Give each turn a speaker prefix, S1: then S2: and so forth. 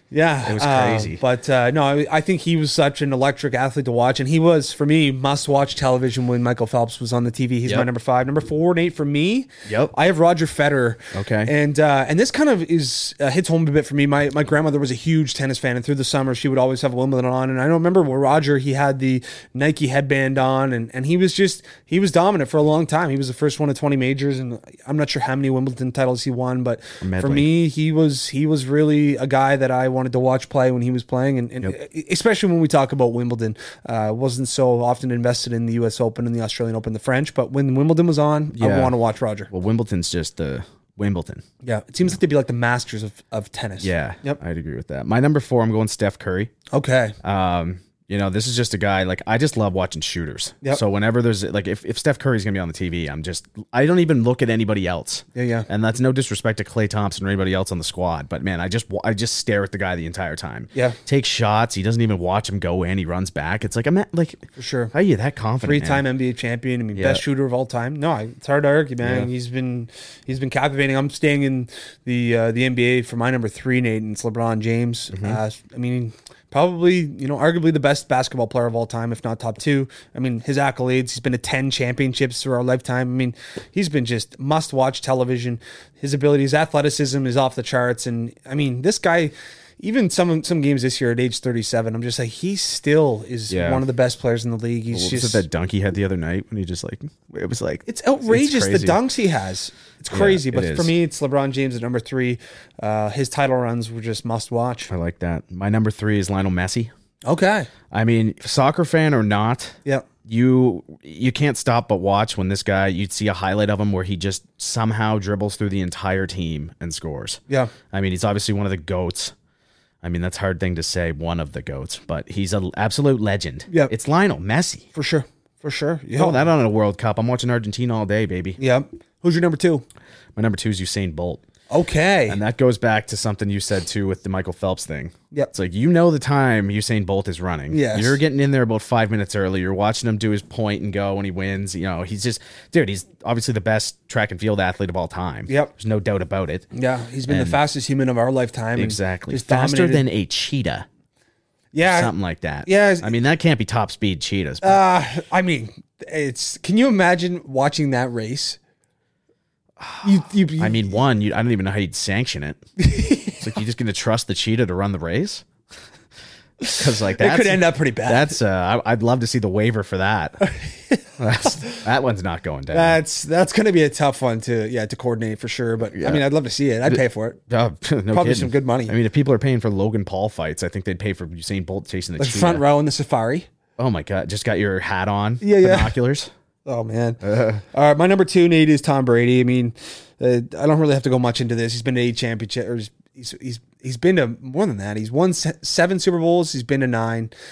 S1: Yeah,
S2: It was
S1: uh,
S2: crazy.
S1: but uh, no, I, I think he was such an electric athlete to watch, and he was for me must-watch television when Michael Phelps was on the TV. He's my
S2: Yep.
S1: number five, number four, Nate for me.
S2: Yep.
S1: I have Roger Federer.
S2: Okay.
S1: and uh, and this kind of is uh, hits home a bit for me. My my grandmother was a huge tennis fan, and through the summer she would always have Wimbledon on, and I don't remember where Roger he had the Nike headband on, and and he was just he was dominant for a long time. He was the first one to twenty majors, and I'm not sure how many Wimbledon titles he won, but for
S2: medley.
S1: me me, he was he was really a guy that I wanted to watch play when he was playing, and, and especially when we talk about Wimbledon, uh, wasn't so often invested in the U.S. Open and the Australian Open, the French, but when Wimbledon was on, I
S2: Yeah.
S1: want to watch Roger.
S2: Well, Wimbledon's just the Wimbledon.
S1: Yeah, it seems like they'd be like the masters of, of tennis.
S2: Yeah.
S1: Yep.
S2: I'd agree with that. My number four, I'm going Steph Curry.
S1: Okay.
S2: Um, you know, this is just a guy like I just love watching shooters.
S1: Yep.
S2: So whenever there's like if, if Steph Curry's gonna be on the TV, I'm just I don't even look at anybody else.
S1: Yeah, yeah.
S2: And that's no disrespect to Clay Thompson or anybody else on the squad, but man, I just wa- I just stare at the guy the entire time.
S1: Yeah.
S2: Takes shots. He doesn't even watch him go in. He runs back. It's like I'm at, like for
S1: sure.
S2: How are you that confident? man?
S1: Three-time NBA champion. I mean, best shooter of all time. No, I- it's hard to argue, man. He's been he's been captivating. I'm staying in the uh, the NBA for my number three, Nate, and it's LeBron James.
S2: Mm-hmm.
S1: Uh, I mean, probably you know, arguably the best basketball player of all time, if not top two. I mean, his accolades. He's been to ten championships through our lifetime. I mean, he's been just must-watch television. His ability, his athleticism is off the charts, and I mean, this guy. Even some some games this year at age 37, I'm just like he still is
S2: Yeah.
S1: one of the best players in the league. He's
S2: What was
S1: just
S2: it that dunk he had the other night when he just like it was like
S1: it's outrageous
S2: crazy.
S1: the dunks he has. It's crazy,
S2: it
S1: but
S2: is.
S1: for me, it's LeBron James at number three. Uh, his title runs were just must watch.
S2: I like that. My number three is Lionel Messi.
S1: Okay.
S2: I mean, soccer fan or not,
S1: Yeah.
S2: you you can't stop but watch when this guy you'd see a highlight of him where he just somehow dribbles through the entire team and scores.
S1: Yeah.
S2: I mean, he's obviously one of the goats. I mean, that's a hard thing to say, one of the goats, but he's an absolute legend.
S1: Yeah.
S2: It's Lionel Messi.
S1: For sure. For sure. Yeah.
S2: Throw that on a World Cup. I'm watching Argentina all day, baby.
S1: yeah. Who's your number two?
S2: My number two is Usain Bolt.
S1: Okay.
S2: And that goes back to something you said too with the Michael Phelps thing.
S1: Yep.
S2: It's like you know the time Usain Bolt is running.
S1: Yes.
S2: You're getting in there about five minutes early. You're watching him do his point and go when he wins. You know, he's just dude, he's obviously the best track and field athlete of all time.
S1: Yep.
S2: There's no doubt about it.
S1: Yeah. He's been the fastest human of our lifetime. and
S2: Exactly.
S1: Just
S2: Faster
S1: dominated.
S2: than a cheetah.
S1: yeah.
S2: something like that.
S1: yeah.
S2: I mean, that can't be top speed cheetahs. but-
S1: Uh, I mean, it's. Can you imagine watching that race? You, you, you
S2: I mean, one, you, I don't even know how you'd sanction it. it's like you're just gonna trust the cheetah to run the race. Because like
S1: It
S2: that
S1: could end up pretty bad.
S2: That's uh, I, I'd love to see the waiver for that. That's, that one's not going down.
S1: That's that's going to be a tough one to yeah to coordinate for sure. But I mean, I'd love to see it. I'd pay for it.
S2: Oh, no
S1: Probably
S2: kidding.
S1: some good money.
S2: I mean, if people are paying for Logan Paul fights, I think they'd pay for Usain Bolt chasing the
S1: Like
S2: cheetah.
S1: front row in the safari.
S2: Oh my god! Just got your hat on.
S1: Yeah, yeah.
S2: Binoculars.
S1: Oh man!
S2: Uh-huh.
S1: All right, my number two Nate is Tom Brady. I mean, uh, I don't really have to go much into this. He's been to eight championship, or he's he's he's, he's been to more than that. He's won se- seven Super Bowls. He's been to nine.